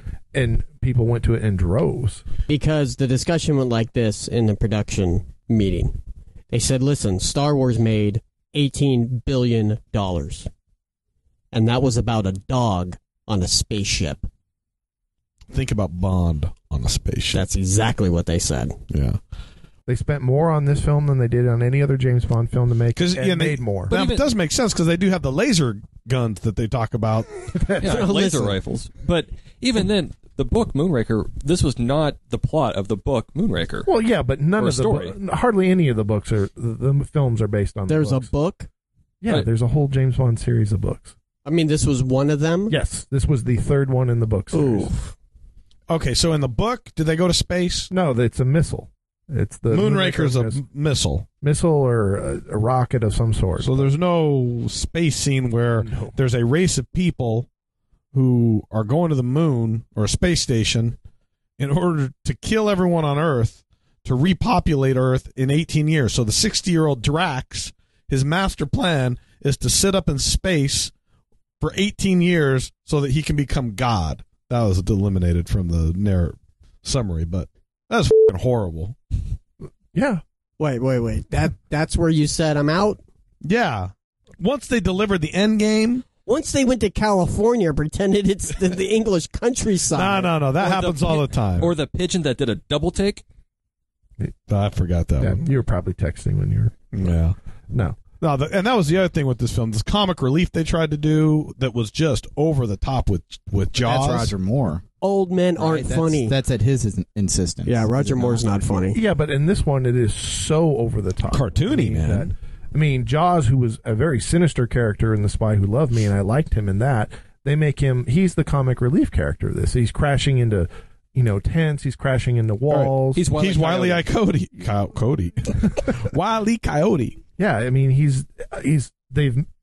and people went to it in droves. because the discussion went like this in the production meeting. They said, "Listen, Star Wars made 18 billion dollars. And that was about a dog on a spaceship." Think about Bond on a spaceship. That's exactly what they said. yeah. They spent more on this film than they did on any other James Bond film to make, Because and yeah, they- made more. Now, even- it does make sense because they do have the laser guns that they talk about. yeah, No, laser listen. rifles. But even then, the book Moonraker, this was not the plot of the book Moonraker. Well, yeah, but none Or a of the story. bo- hardly any of the books are the, the films are based on. There's the a books. book. yeah. Right. There's a whole James Bond series of books. I mean, this was one of them. Yes, this was the third one in the book series. Ooh. Okay, so in the book, did they go to space? No, it's a missile. It's the Moonraker's a Moonraker mis- m- missile. missile or a, a rocket of some sort. So there's no space scene where No. there's a race of people who are going to the moon or a space station in order to kill everyone on Earth to repopulate Earth in 18 years. So the 60 year old Drax, his master plan is to sit up in space for 18 years so that he can become God. That was eliminated from the narr- summary, but that's fing horrible. yeah, Wait, wait, wait. That that's where you said I'm out. Yeah. Once they delivered the end game, Once they went to California, and pretended it's the, the English no, countryside. no, no, that Or the happens all pi- the time. Or the pigeon that did a double take. I forgot that yeah. one. You were probably texting when you were Yeah. no. No, the, and that was the other thing with this film. This comic relief they tried to do that was just over the top with with Jaws. That's Roger Moore. Old men aren't Right, that's- funny. That's at his ins- insistence. yeah, Roger Moore's not funny. Yeah, but in this one, it is so over the top, Cartoony, I mean, man. that- I mean, Jaws, who was a very sinister character in The Spy Who Loved Me, and I liked him in that. They make him; he's the comic relief character. of This he's crashing into, you know, tents. He's crashing into walls. He's Wile E. He's Wiley Coyote. I Cody. Coy- Cody. Wiley Coyote. yeah, I mean, he's he's they've